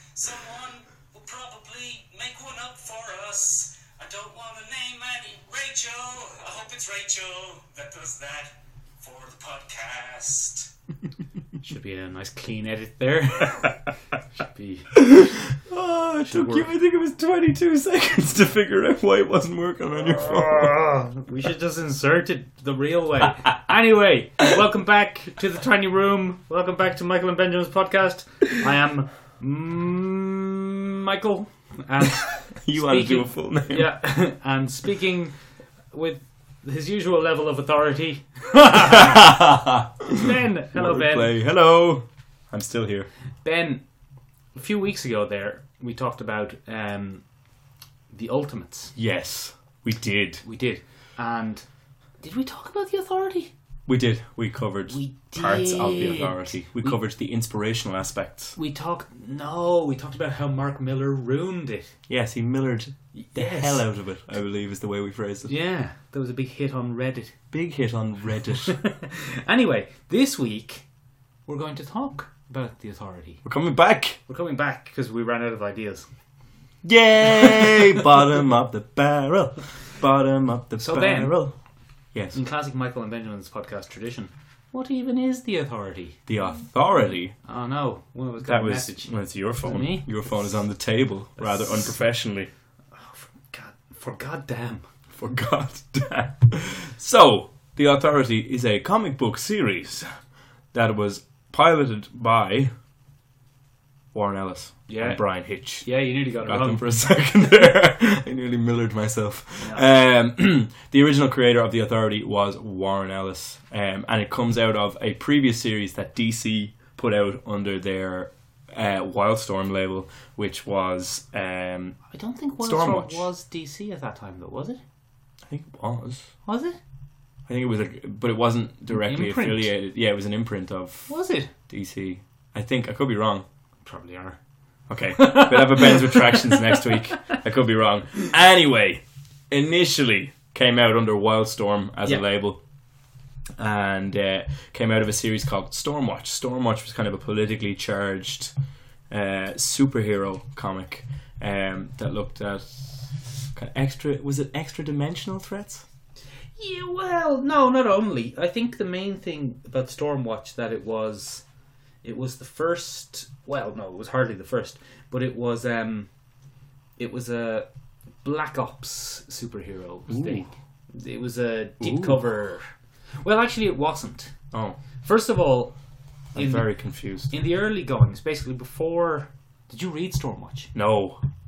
someone will probably make one up for us. I don't want to name any Rachel. I hope it's Rachel that does that for the podcast. Should be a nice clean edit there. Should be. Oh, it Should took you, work. I think it was 22 seconds to figure out why it wasn't working on your phone. we should just insert it the real way. anyway, welcome back to the tiny room. Welcome back to Michael and Benjamin's podcast. I am mm, Michael, and You want to Speaking- do a full name. yeah, and speaking with his usual level of authority. ben, hello, Ben. Wordplay. Hello. I'm still here. Ben, a few weeks ago, there we talked about um, the Ultimates. Yes, we did. We did, and did we talk about the Authority? We did. We covered We parts of the did. authority. We, We- covered the inspirational aspects. We talked. No, we talked about how Mark Miller ruined it. Yes, he millered the Yes. hell out of it, I believe is the way we phrased it. Yeah, there was a big hit on Reddit. Big hit on Reddit. anyway, this week we're going to talk about the Authority. We're coming back. We're coming back because we ran out of ideas. Yay! Bottom up the barrel. Bottom up the So then- barrel. yes. In classic Michael and Benjamin's podcast tradition, what even is the Authority? The authority Oh no, one of us got That a was message. well, it's your phone. me? Your phone is on the table, rather unprofessionally. God, for goddamn. For God damn. So, The Authority is a comic book series that was piloted by Warren Ellis Yeah. and Brian Hitch. Yeah, you nearly got it Got wrong. them for a second there. I nearly millered myself. Um, the original creator of The Authority was Warren Ellis, um, and it comes out of a previous series that DC put out under their uh, Wildstorm label, which was um, I don't think Stormwatch. Wildstorm was DC at that time, though, was it? I think it was. Was it? I think it was, a, but it wasn't directly Imprint. affiliated. Yeah, it was an imprint of Was it? DC. I think I could be wrong. Probably are. Okay, we'll have a Ben's retractions next week. I could be wrong. Anyway, initially came out under Wildstorm as Yeah. a label, and uh, came out of a series called Stormwatch. Stormwatch was kind of a politically charged uh, superhero comic um, that looked at kind of extra. Was it extra dimensional threats? Yeah, well, no, not only. I think the main thing about Stormwatch that it was, it was the first. Well, no, it was hardly the first, but it was um, it was a Black Ops superhero thing. It was a deep Ooh. cover. Well, actually, it wasn't. Oh, First of all, I'm in very confused. the, in the early goings, basically before. Did you read Stormwatch? no,